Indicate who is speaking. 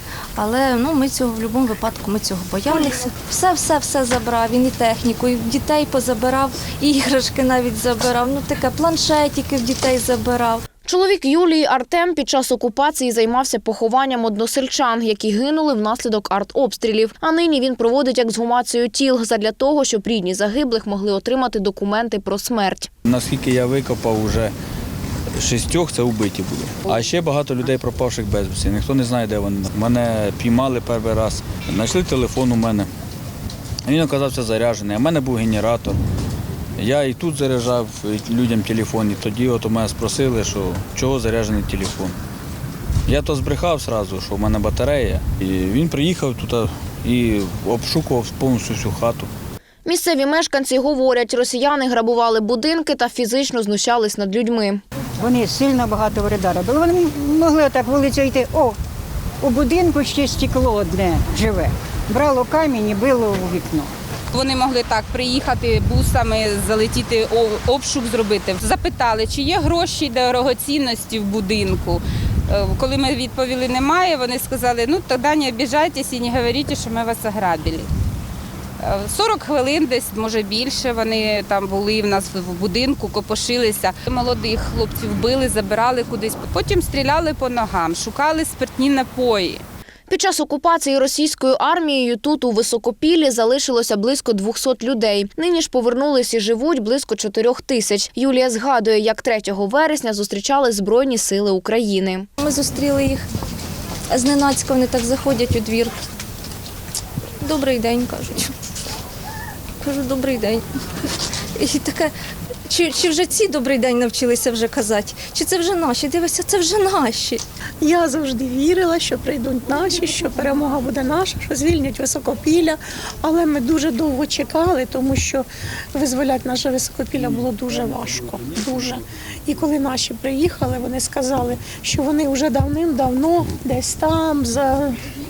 Speaker 1: Але ну ми цього в будь-якому випадку ми цього боялися. Все, все, все забрав. Він і техніку, і дітей позабирав, і іграшки навіть забирав. Ну таке планшетики в дітей забирав.
Speaker 2: Чоловік Юлії Артем під час окупації займався похованням односельчан, які гинули внаслідок артобстрілів. А нині він проводить ексгумацію тіл задля того, щоб рідні загиблих могли отримати документи про смерть.
Speaker 3: Наскільки я викопав, уже шістьох це вбиті були. А ще багато людей пропавших безвісті. Ніхто не знає, де вони. Мене піймали перший раз, знайшли телефон у мене. Він оказався заряджений. А в мене був генератор. Я і тут заряджав людям телефон, і тоді от у мене спросили, що чого заряджений телефон. Я то збрехав одразу, що в мене батарея. І він приїхав тут і обшукував повністю всю хату.
Speaker 2: Місцеві мешканці говорять, росіяни грабували будинки та фізично знущались над людьми.
Speaker 4: Вони сильно багато вреда робили. Вони могли так вулицю йти. О, у будинку ще стекло одне живе. Брало камінь і било у вікно.
Speaker 5: Вони могли так приїхати бусами, залетіти обшук зробити. Запитали, чи є гроші дорогоцінності в будинку. Е, Коли ми відповіли немає, вони сказали, ну тоді не обіжайтесь і не говоріть, що ми вас ограбили. Е, 40 хвилин десь, може більше, вони там були в нас в будинку, копошилися. Молодих хлопців били, забирали кудись, потім стріляли по ногам, шукали спиртні напої.
Speaker 2: Під час окупації російською армією тут у високопіллі залишилося близько 200 людей. Нині ж повернулись і живуть близько 4 тисяч. Юлія згадує, як 3 вересня зустрічали Збройні сили України.
Speaker 1: Ми зустріли їх зненацька, вони так заходять у двір. Добрий день, кажуть. Кажу, добрий день. І таке, чи, чи вже ці добрий день навчилися вже казати? Чи це вже наші? Дивися, це вже наші.
Speaker 6: Я завжди вірила, що прийдуть наші, що перемога буде наша, що звільнять високопілля. Але ми дуже довго чекали, тому що визволяти наше високопілля було дуже важко. Дуже. І коли наші приїхали, вони сказали, що вони вже давним-давно десь там за.